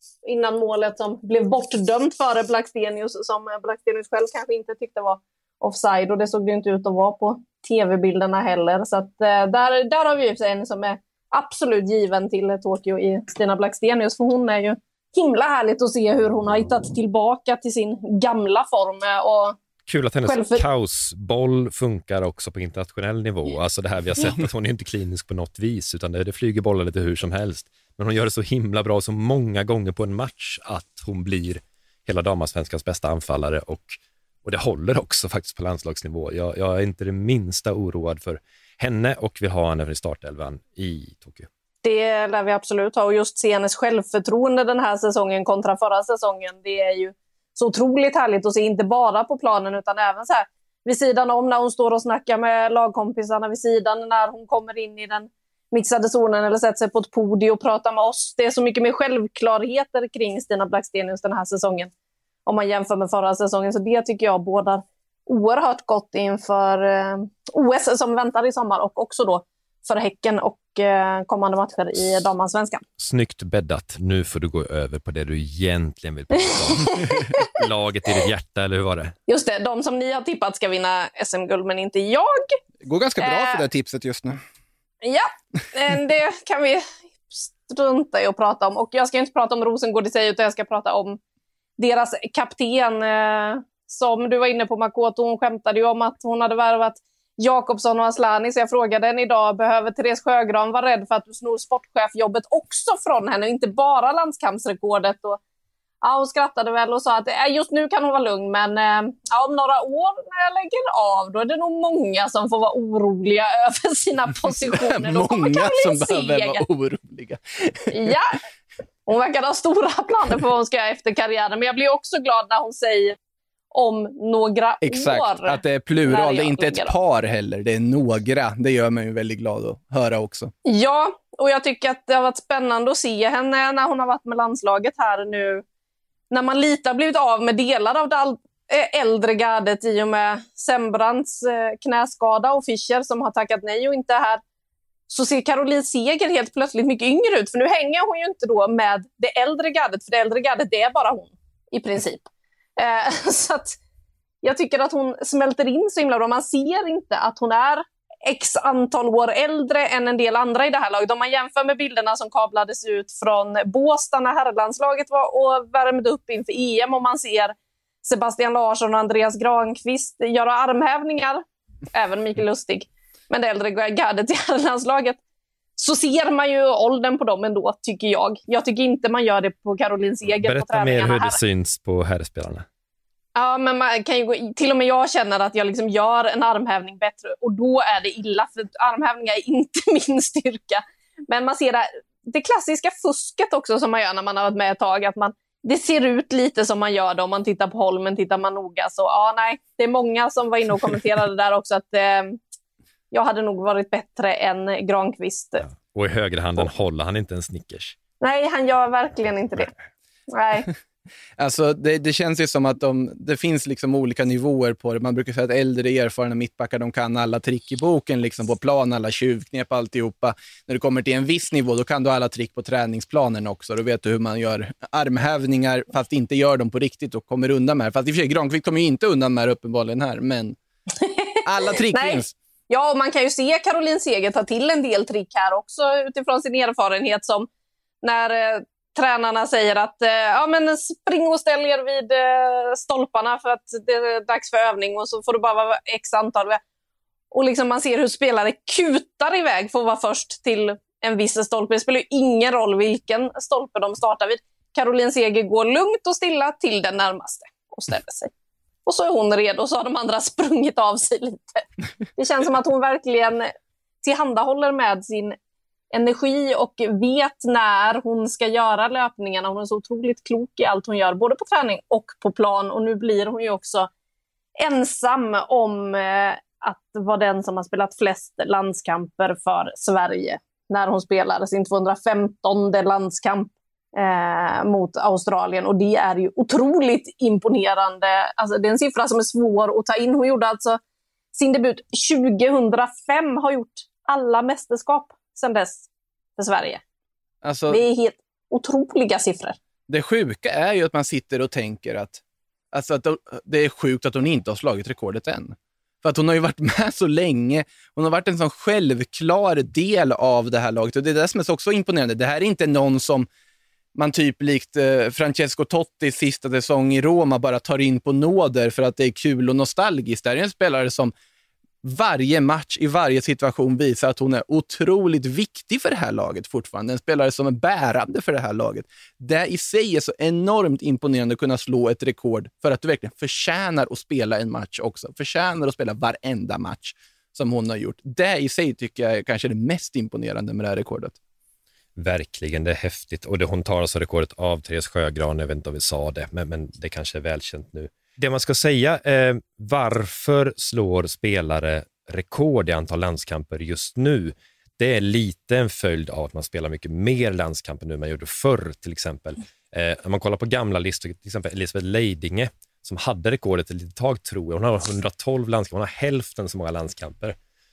innan målet som blev bortdömt före Blackstenius, som Blackstenius själv kanske inte tyckte var offside och det såg det inte ut att vara på tv-bilderna heller. Så att, eh, där, där har vi ju en som är absolut given till Tokyo i Stina Blackstenius, för hon är ju himla härligt att se hur hon har hittat tillbaka till sin gamla form. Eh, och Kul att hennes självför... kaosboll funkar också på internationell nivå. Alltså det här vi har sett att hon är inte klinisk på något vis, utan det, det flyger bollar lite hur som helst. Men hon gör det så himla bra så många gånger på en match att hon blir hela damallsvenskans bästa anfallare och och det håller också faktiskt på landslagsnivå. Jag, jag är inte det minsta oroad för henne och vill ha henne i startelvan i Tokyo. Det lär vi absolut ha och just se hennes självförtroende den här säsongen kontra förra säsongen. Det är ju så otroligt härligt att se, inte bara på planen utan även så här vid sidan om när hon står och snackar med lagkompisarna vid sidan när hon kommer in i den mixade zonen eller sätter sig på ett podium och pratar med oss. Det är så mycket mer självklarheter kring Stina Blackstenius den här säsongen om man jämför med förra säsongen. Så det tycker jag bådar oerhört gott inför eh, OS som väntar i sommar och också då för Häcken och eh, kommande matcher i damallsvenskan. Snyggt bäddat. Nu får du gå över på det du egentligen vill prata om. Laget i ditt hjärta, eller hur var det? Just det, de som ni har tippat ska vinna SM-guld, men inte jag. Det går ganska bra för det här tipset just nu. Ja, eh, det kan vi strunta i att prata om. Och jag ska inte prata om Rosengård i sig, utan jag ska prata om deras kapten, eh, som du var inne på Makoto, hon skämtade ju om att hon hade värvat Jakobsson och Aslani, så jag frågade henne idag, behöver Therese Sjögran vara rädd för att du snor sportchefjobbet också från henne, inte bara landskampsrekordet? Och, ja, hon skrattade väl och sa att äh, just nu kan hon vara lugn, men ja, om några år när jag lägger av, då är det nog många som får vara oroliga över sina positioner. många som behöver vara oroliga. ja, hon verkar ha stora planer på vad hon ska göra efter karriären. Men jag blir också glad när hon säger om några Exakt, år. Exakt, att det är plural. Det är inte ett par heller, det är några. Det gör mig väldigt glad att höra också. Ja, och jag tycker att det har varit spännande att se henne när hon har varit med landslaget här nu. När man lite har blivit av med delar av det eh, äldre gardet i och med Sembrants eh, knäskada och Fischer som har tackat nej och inte är här så ser Caroline Seger helt plötsligt mycket yngre ut. För nu hänger hon ju inte då med det äldre gardet, för det äldre gardet det är bara hon i princip. Eh, så att jag tycker att hon smälter in så himla bra. Man ser inte att hon är x antal år äldre än en del andra i det här laget. Om man jämför med bilderna som kablades ut från Båstad när herrlandslaget var och värmde upp inför EM och man ser Sebastian Larsson och Andreas Granqvist göra armhävningar, även Mikael Lustig, men det äldre gardet i landslaget, så ser man ju åldern på dem ändå, tycker jag. Jag tycker inte man gör det på Caroline Seger Berätta på träningarna mer hur här. det syns på herrspelarna. Ja, men man kan ju gå, till och med jag känner att jag liksom gör en armhävning bättre och då är det illa, för armhävningar är inte min styrka. Men man ser det, det klassiska fusket också som man gör när man har varit med ett tag, att man, det ser ut lite som man gör det om man tittar på Holmen, tittar man noga. Så ja, nej, det är många som var inne och kommenterade där också att eh, jag hade nog varit bättre än Granqvist. Och i högerhanden håller han inte en Snickers. Nej, han gör verkligen inte det. Nej. Alltså, det, det känns ju som att de, det finns liksom olika nivåer på det. Man brukar säga att äldre erfarna mittbackar de kan alla trick i boken, liksom på plan, alla tjuvknep, alltihopa. När du kommer till en viss nivå, då kan du alla trick på träningsplanen också. Då vet du hur man gör armhävningar, fast inte gör dem på riktigt och kommer undan med det. Fast i och för sig, Granqvist kommer ju inte undan med det uppenbarligen här, men alla trick finns. Ja, och man kan ju se Caroline Seger ta till en del trick här också utifrån sin erfarenhet som när eh, tränarna säger att eh, ja, men spring och ställ er vid eh, stolparna för att det är dags för övning och så får du bara vara x antal. Och liksom man ser hur spelare kutar iväg för att vara först till en viss stolpe. Det spelar ju ingen roll vilken stolpe de startar vid. Caroline Seger går lugnt och stilla till den närmaste och ställer sig. Och så är hon redo och så har de andra sprungit av sig lite. Det känns som att hon verkligen tillhandahåller med sin energi och vet när hon ska göra löpningarna. Hon är så otroligt klok i allt hon gör, både på träning och på plan. Och nu blir hon ju också ensam om eh, att vara den som har spelat flest landskamper för Sverige när hon spelade sin 215 landskamp eh, mot Australien. Och det är ju otroligt imponerande. Alltså, det är en siffra som är svår att ta in. Hon gjorde alltså sin debut 2005, har gjort alla mästerskap sedan dess för Sverige. Alltså, Det är helt otroliga siffror. det sjuka är ju att man sitter och tänker att, alltså att de- det är sjukt att hon inte har slagit rekordet än. För att hon har ju varit med så länge. Hon har varit en sån självklar del av det här laget. Och Det är det som är så också imponerande. Det här är inte någon som man typ likt eh, Francesco Tottis sista säsong i Roma bara tar in på nåder för att det är kul och nostalgiskt. Det är en spelare som varje match, i varje situation visar att hon är otroligt viktig för det här laget fortfarande. En spelare som är bärande för det här laget. Det i sig är så enormt imponerande att kunna slå ett rekord för att du verkligen förtjänar att spela en match också. Förtjänar att spela varenda match som hon har gjort. Det i sig tycker jag är kanske det mest imponerande med det här rekordet. Verkligen, det är häftigt. Och det, hon tar alltså rekordet av Therese Sjögran, jag vet inte om vi sa det, men, men det kanske är välkänt nu. Det man ska säga, eh, varför slår spelare rekord i antal landskamper just nu? Det är lite en följd av att man spelar mycket mer landskamper nu än man gjorde förr, till exempel. Eh, om man kollar på gamla listor, till exempel Elisabeth Leidinge, som hade rekordet ett litet tag, tror jag. Hon har 112 landskamper, hon har hälften så många landskamper.